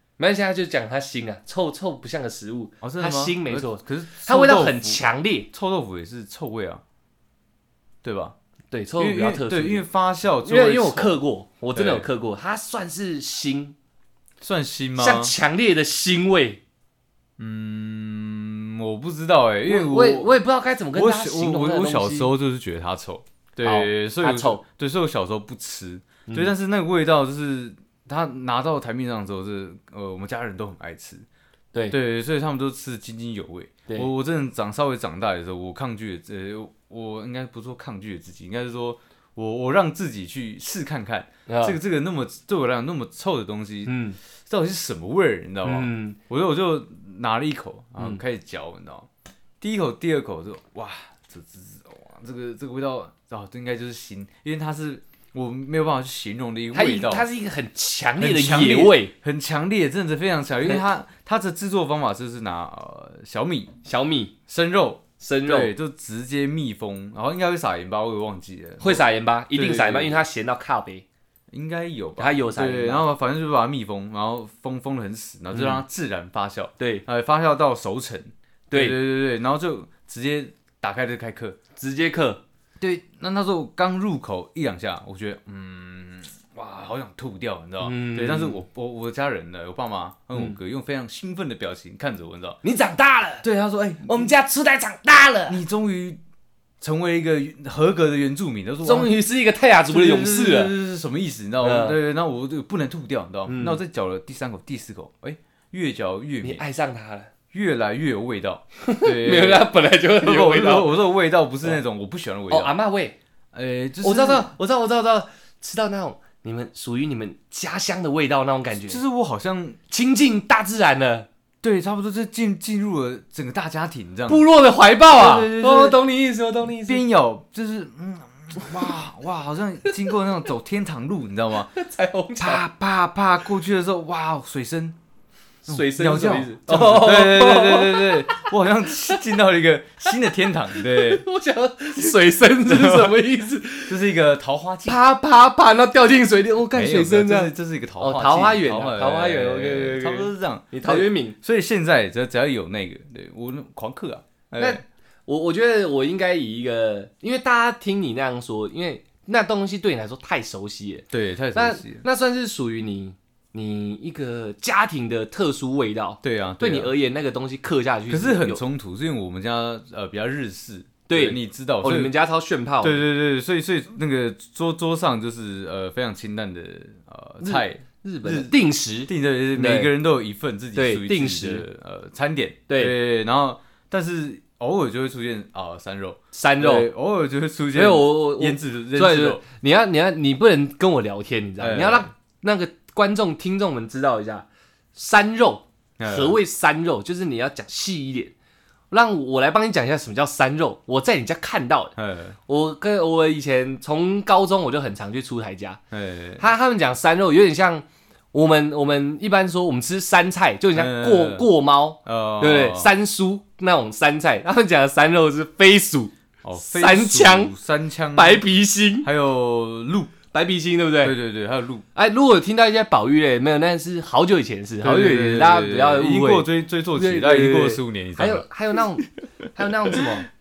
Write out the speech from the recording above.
没关系，他就讲它腥啊，臭臭不像个食物，哦，真它的吗？腥没错，可是它味道臭豆腐很，强烈，臭豆腐也是臭味啊，对吧？对，臭豆腐因为比因较为特殊，对，因为发酵就因为会因为我臭刻过，我真的有对刻过，它算是腥，算腥吗？像强烈的腥味，嗯，我不知道哎，因为我也我也不知道该怎么跟我大家小形我容那我个我东小西时候就是觉得它臭，好对，所以它我就臭，对，所以我小时候不吃，嗯对，但是那个味道就是它拿到台面上之后是，呃，我们家人都很爱吃，对对，所以他们都吃得津津有味。对我我真的长稍微长大的时候，我抗拒了呃，我应该不是说抗拒了自己，应该是说我我让自己去试看看，啊这个这个那么对我来讲那么臭的东西，嗯到底是什么味儿，你知道吗？嗯，我就我就拿了一口，然后嗯开始嚼，你知道吗？第一口、第二口就哇，这这这哇，这个这个味道哦，这应该就是腥，因为它是我没有办法去形容的一个它味一道，它是一个很强烈的很强野烈味，很强烈，真的是非常强烈，因为它它的制作方法就是拿呃小米、小米生肉，生肉对，就直接密封，然后应该会撒盐巴，我也忘记了，会撒盐巴，一定撒盐巴，对对对因为它咸到靠背，应该有吧？它有撒对，盐然巴，后反正就把它密封，然后封封的很死，然后就让它自然发酵，对呃，发酵到熟成，对嗯对，对对对，然后就直接打开就开课。直接刻，对，那那时候刚入口一两下，我觉得嗯，哇，好想吐掉，你知道吗？嗯对，但是我我我家人呢，我爸妈跟我哥用非常兴奋的表情看着我，你知道吗？你长大了，对，他说：“哎、我们家初代长大了，你终于成为一个合格的原住民。”他说：“终于于是一个泰雅族的勇士了，是什么意思？你知道嗯吗？对，那我就不能吐掉，你知道吗嗯？那我再嚼了第三口、第四口，哎，越嚼越你绵，爱上它了，越来越有味 道。没有，对，它本来就很不不有我味是说道。我说味道不是那种我不喜欢的味哦，道，阿嬷味，哎，就是我知道，知道，我知道，我知道，知道，吃到那种你们属于你们家乡的味道那种感觉，就是我好像亲近大自然了，对，差不多就进进入了整个大家庭这样。部落的怀抱啊！对对对对哦，我懂你意思，我懂你意思。边咬就是嗯，哇哇，好像经过那种走天堂路，你知道吗？ 彩虹桥啪啪啪过去的时候，哇，水声，水声鸟是什叫，么意这样子思？哦对对对对对对，我好像进到了一个新的天堂，对，我想要水声是什么意思？这是一个桃花季。啪啪啪，然后掉进水里，我没干有水声这没样。有这是这是一个桃哦花季桃花源啊园桃花源对 OK，OK，OK 差不多是这样。你陶渊明，所以现在只要只要有那个，对我那狂客啊，那我我觉得我应该以一个，因为大家听你那样说，因为那东西对你来说太熟悉了，对太那熟悉了，那算是属于你你一个家庭的特殊味道。对啊，对啊你而言，那个东西刻下去，可是很有冲突，是因为我们家呃比较日式，对你知道，哦，所以你们家超炫炮，对对对，所以所以那个桌桌上就是呃非常清淡的呃菜，日本的定时，定的每个人都有一份自己对属于定自己时的呃餐点，对然后但是偶尔就会出现啊山肉，山肉。对，偶尔就会出现没有我我我腌制对腌制对肉，，你要你要你不能跟我聊天，你知道吗？哎你要让那个观众听众们知道一下，山肉嗯何谓山肉，就是你要讲细一点，让我来帮你讲一下什么叫山肉。我在你家看到的，呃我跟我以前从高中我就很常去出台家，呃他他们讲山肉有点像我们我们一般说我们吃山菜，就很像过、嗯过猫，呃，对不对？山蔬那种山菜，他们讲的山肉是飞鼠、哦飞三鼠枪三枪白鼻星、还有鹿，白鼻星，对不对？对对对，还有鹿。哎，如果听到一些保育类，没有，那是好久以前的事，好久以前，大家不要已经误过会。追追溯对期，大概已经对过对 十五年以上还了。有还有那种，还有那种什么，